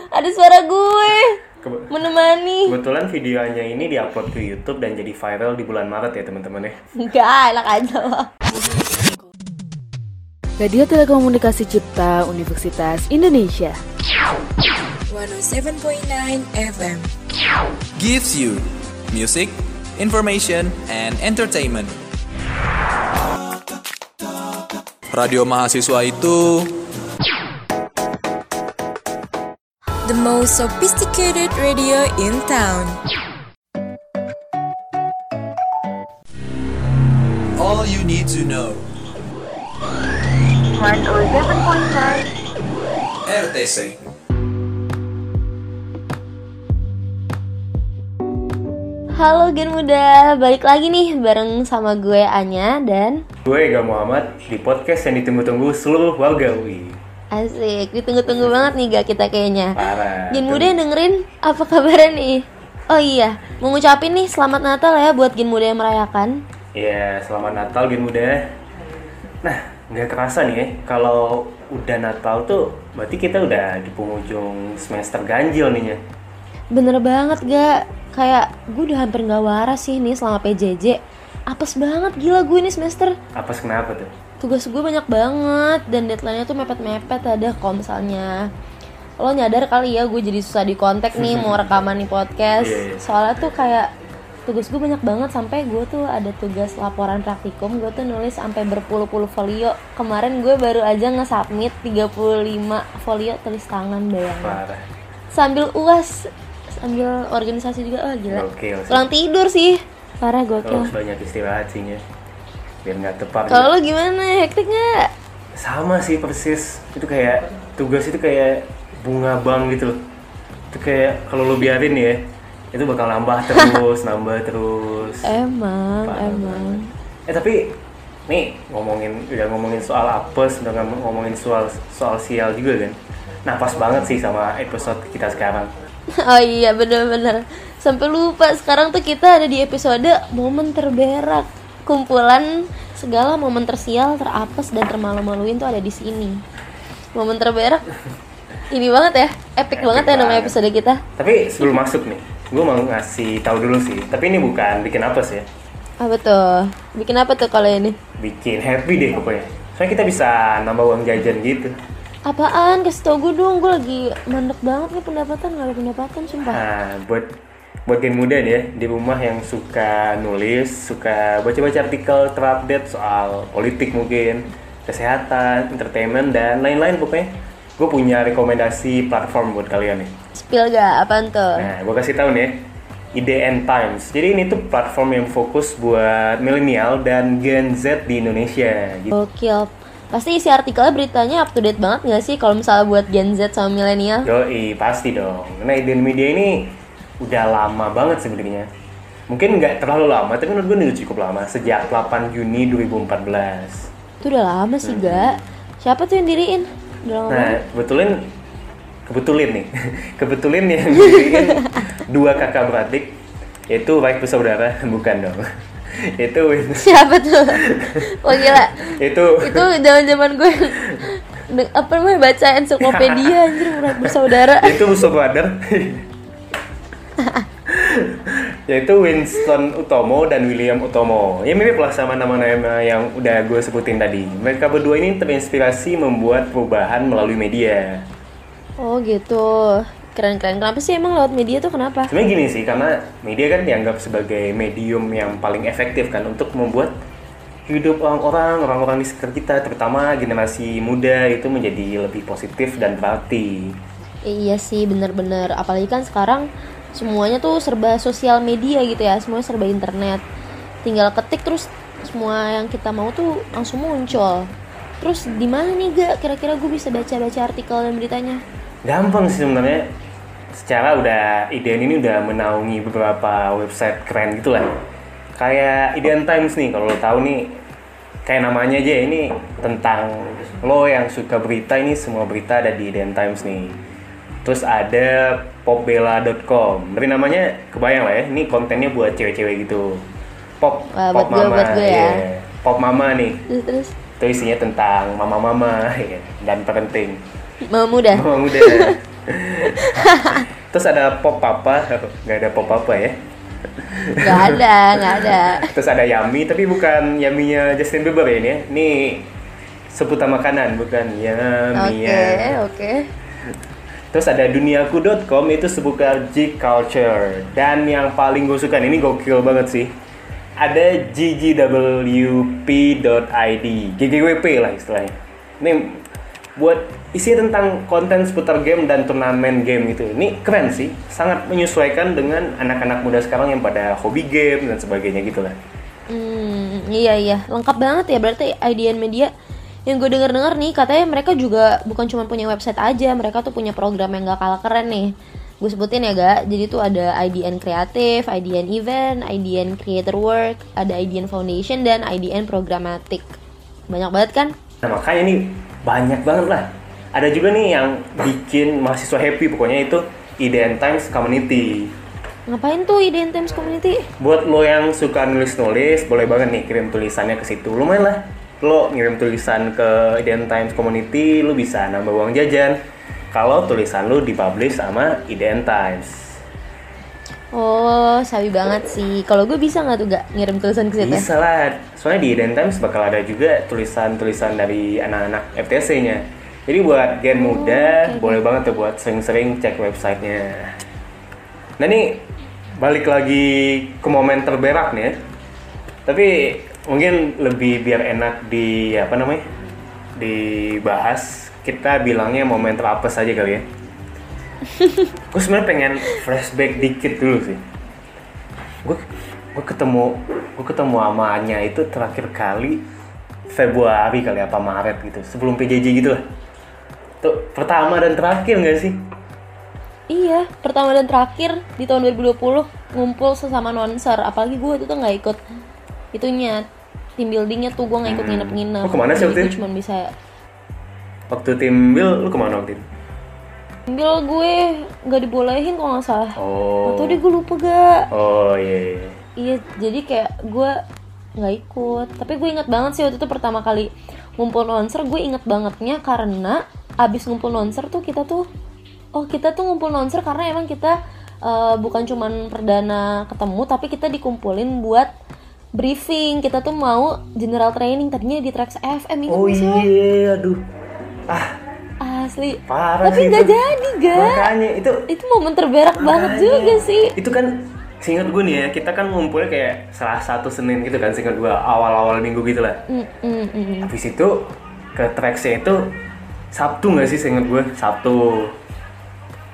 ada suara gue Kebe- menemani Kebetulan videonya ini diupload ke YouTube dan jadi viral di bulan Maret ya teman-teman ya. enggak enak aja loh Radio Telekomunikasi Cipta Universitas Indonesia. 107.9 FM. gives you music, information, and entertainment. Radio mahasiswa itu The most sophisticated radio in town. all you need to know. 107.9 RTC. halo Gen Muda balik lagi nih bareng sama gue Anya dan Gue Ega Muhammad di podcast yang ditunggu-tunggu seluruh warga UI. asik ditunggu-tunggu banget nih gak kita kayaknya Parah. Gen Muda yang dengerin apa kabarnya nih oh iya mau ngucapin nih selamat Natal ya buat Gen Muda yang merayakan Ya, selamat Natal Gen Muda. Nah, nggak kerasa nih ya, kalau udah Natal tuh berarti kita udah di penghujung semester ganjil nih ya. Bener banget gak? Kayak gue udah hampir gak waras sih nih selama PJJ Apes banget gila gue ini semester Apa kenapa tuh? Tugas gue banyak banget dan deadline-nya tuh mepet-mepet ada kalau misalnya Lo nyadar kali ya gue jadi susah di kontak nih mau rekaman nih podcast Iya, iya. Soalnya tuh kayak tugas gue banyak banget sampai gue tuh ada tugas laporan praktikum gue tuh nulis sampai berpuluh-puluh folio kemarin gue baru aja nge-submit 35 folio tulis tangan bayangin Parah. sambil uas sambil organisasi juga oh gila Gokil sih. pulang tidur sih parah gokil. Harus banyak istirahat sih ya. Biar nggak tepat. kalau lo gimana? Hektik nggak? Sama sih persis. Itu kayak tugas itu kayak bunga bank gitu. Loh itu kayak kalau lo biarin ya itu bakal nambah terus nambah terus. Emang Parah emang. eh tapi nih ngomongin udah ngomongin soal apes udah ngom- ngomongin soal soal sial juga kan. Nah pas banget sih sama episode kita sekarang. Oh iya bener-bener sampai lupa sekarang tuh kita ada di episode momen terberak. Kumpulan segala momen tersial terapes dan termalu-maluin tuh ada di sini. Momen terberak ini banget ya. Epic Epic banget ya nama banget. episode kita. Tapi sebelum masuk nih gue mau ngasih tahu dulu sih. Tapi ini bukan bikin apes ya? Apa tuh bikin apa tuh kalau ini? Bikin happy deh pokoknya. Soalnya kita bisa nambah uang jajan gitu. Apaan? Kasih tau gue dong gue lagi mandek banget nih pendapatan nggak ada pendapatan sumpah. Nah, buat buat gen muda nih ya di rumah yang suka nulis, suka baca-baca artikel terupdate soal politik mungkin, kesehatan, entertainment dan lain-lain pokoknya. Gue punya rekomendasi platform buat kalian nih. spill gak apaan tuh Nah, gue kasih tahu nih ya. IDN Times. Jadi ini tuh platform yang fokus buat milenial dan Gen Z di Indonesia. Gitu. Gokil. Pasti isi artikelnya beritanya up to date banget gak sih kalau misalnya buat Gen Z sama milenial? Yoi, pasti dong. Karena IDN Media ini udah lama banget sebenarnya. Mungkin nggak terlalu lama, tapi menurut gue udah cukup lama. Sejak 8 Juni 2014. Itu udah lama sih gak? Siapa tuh yang diriin? Udah lama Nah, kebetulan kebetulan nih. kebetulan yang diriin dua kakak beradik yaitu baik bersaudara, bukan dong. itu Siapa tuh? Wah gila. itu Itu zaman zaman gue apa namanya baca ensiklopedia anjir murah bersaudara. itu musuh brother yaitu Winston Utomo dan William Utomo ya mirip lah sama nama-nama yang udah gue sebutin tadi mereka berdua ini terinspirasi membuat perubahan melalui media Oh gitu. Keren-keren. Kenapa sih emang lewat media tuh kenapa? sebenarnya gini sih karena media kan dianggap sebagai medium yang paling efektif kan untuk membuat hidup orang-orang orang-orang di sekitar kita terutama generasi muda itu menjadi lebih positif dan berarti Iya sih bener-bener apalagi kan sekarang semuanya tuh serba sosial media gitu ya semuanya serba internet tinggal ketik terus semua yang kita mau tuh langsung muncul terus di mana nih gak kira-kira gue bisa baca-baca artikel dan beritanya Gampang sih sebenarnya. Secara udah IDN ini udah menaungi beberapa website keren gitu lah. Kayak IDN Times nih kalau lo tahu nih kayak namanya aja ini tentang lo yang suka berita ini semua berita ada di IDN Times nih. Terus ada popbella.com. Dari namanya kebayang lah ya, ini kontennya buat cewek-cewek gitu. Pop, Wah, pop buat gue, mama. buat gue ya. iya. pop mama nih terus terus itu isinya tentang mama-mama ya, dan parenting mama muda mama muda terus ada pop papa nggak ada pop papa ya nggak ada nggak ada terus ada Yami tapi bukan Yaminya Justin Bieber ya ini ya. ini seputar makanan bukan Yami oke ya oke Terus ada duniaku.com itu seputar geek culture dan yang paling gue suka ini gokil banget sih. Ada ggwp.id, GGWP lah istilahnya. Ini buat isi tentang konten seputar game dan turnamen game gitu. Ini keren sih, sangat menyesuaikan dengan anak-anak muda sekarang yang pada hobi game dan sebagainya gitu lah. Hmm, iya iya, lengkap banget ya berarti IDN Media. Yang gue denger-denger nih, katanya mereka juga bukan cuma punya website aja, mereka tuh punya program yang gak kalah keren nih. Gue sebutin ya gak, jadi tuh ada IDN Kreatif, IDN Event, IDN Creator Work, ada IDN Foundation, dan IDN Programmatic. Banyak banget kan? Nah makanya nih banyak banget lah. Ada juga nih yang bikin mahasiswa happy pokoknya itu IDN Times Community. Ngapain tuh IDN Times Community? Buat lo yang suka nulis-nulis, boleh banget nih kirim tulisannya ke situ. Lumayan lah. Lo ngirim tulisan ke IDN Times Community, lo bisa nambah uang jajan. Kalau tulisan lo dipublish sama IDN Times. Oh, sabi banget sih. Kalau gue bisa nggak tuh gak ngirim tulisan ke situ? Bisa lah. Soalnya di IDN Times bakal ada juga tulisan-tulisan dari anak-anak FTC-nya. Jadi buat gen muda, boleh banget tuh buat sering-sering cek websitenya. Nah nih, balik lagi ke momen terberak nih ya. Tapi mungkin lebih biar enak di apa namanya dibahas. Kita bilangnya momen terapes aja kali ya. Gue sebenarnya pengen flashback dikit dulu sih. Gue gue ketemu gue ketemu sama Anya itu terakhir kali Februari kali apa Maret gitu. Sebelum PJJ gitu lah. Tuh pertama dan terakhir nggak sih? Iya, pertama dan terakhir di tahun 2020 ngumpul sesama nonser. Apalagi gue itu tuh nggak ikut itunya team buildingnya tuh gue nggak ikut nginep-nginep. Oh, ke mana sih waktu itu? gue cuma bisa waktu tim Bill lu ke mana waktu itu Ambil gue nggak dibolehin kok nggak salah. oh Atau deh gue lupa gak? oh iya iya Iya, jadi kayak gue nggak ikut. Tapi gue inget banget sih waktu itu pertama kali ngumpul nonser, gue inget bangetnya karena abis ngumpul nonser tuh kita tuh, oh kita tuh ngumpul nonser karena emang kita eh, bukan cuman perdana ketemu, tapi kita dikumpulin buat briefing. Kita tuh mau general training tadinya di Trax FM itu oh iya aduh ah asli. parah Tapi nggak jadi ga? makanya itu Itu momen terberak banget Makanya. juga sih. Itu kan seingat gue nih ya, kita kan ngumpulnya kayak salah satu Senin gitu kan, seingat gue awal-awal minggu gitu lah. Mm, mm, mm. Habis itu ke tracksnya itu Sabtu nggak sih seingat gue? Sabtu.